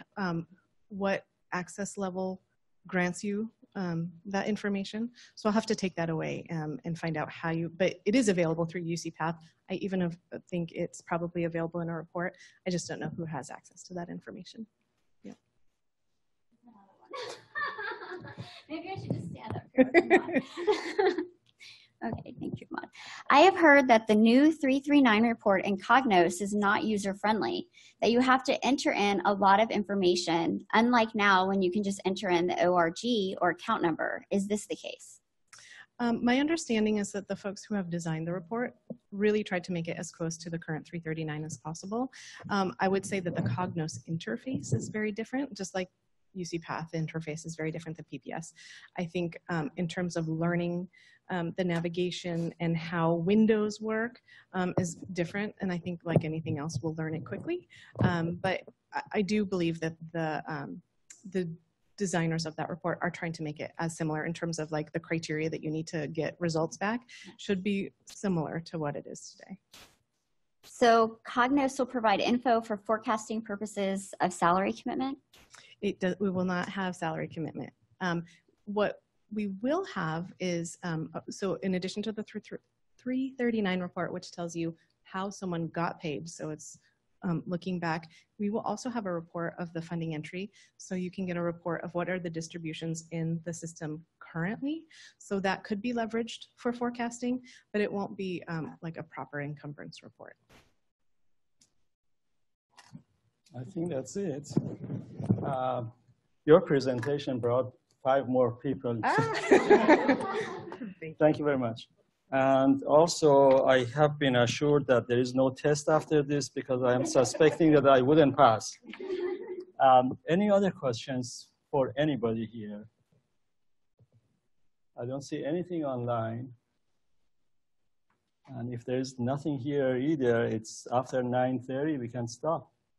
um, what access level grants you um, that information. So I'll have to take that away um, and find out how you, but it is available through UC Path. I even have, think it's probably available in a report. I just don't know who has access to that information. Yeah. Maybe I should just stand up. Okay, thank you, Ahmad. I have heard that the new 339 report in Cognos is not user-friendly, that you have to enter in a lot of information, unlike now when you can just enter in the ORG or account number. Is this the case? Um, my understanding is that the folks who have designed the report really tried to make it as close to the current 339 as possible. Um, I would say that the Cognos interface is very different, just like UCPath interface is very different than PPS. I think um, in terms of learning um, the navigation and how windows work um, is different, and I think like anything else, we'll learn it quickly. Um, but I, I do believe that the um, the designers of that report are trying to make it as similar in terms of like the criteria that you need to get results back should be similar to what it is today. So Cognos will provide info for forecasting purposes of salary commitment? It does, we will not have salary commitment. Um, what we will have is, um, uh, so in addition to the thr- thr- 339 report, which tells you how someone got paid, so it's um, looking back, we will also have a report of the funding entry. So you can get a report of what are the distributions in the system currently. So that could be leveraged for forecasting, but it won't be um, like a proper encumbrance report. I think that's it. Uh, Your presentation brought five more people. Thank you very much. And also, I have been assured that there is no test after this because I am suspecting that I wouldn't pass. Um, Any other questions for anybody here? I don't see anything online. And if there's nothing here either, it's after 9:30, we can stop.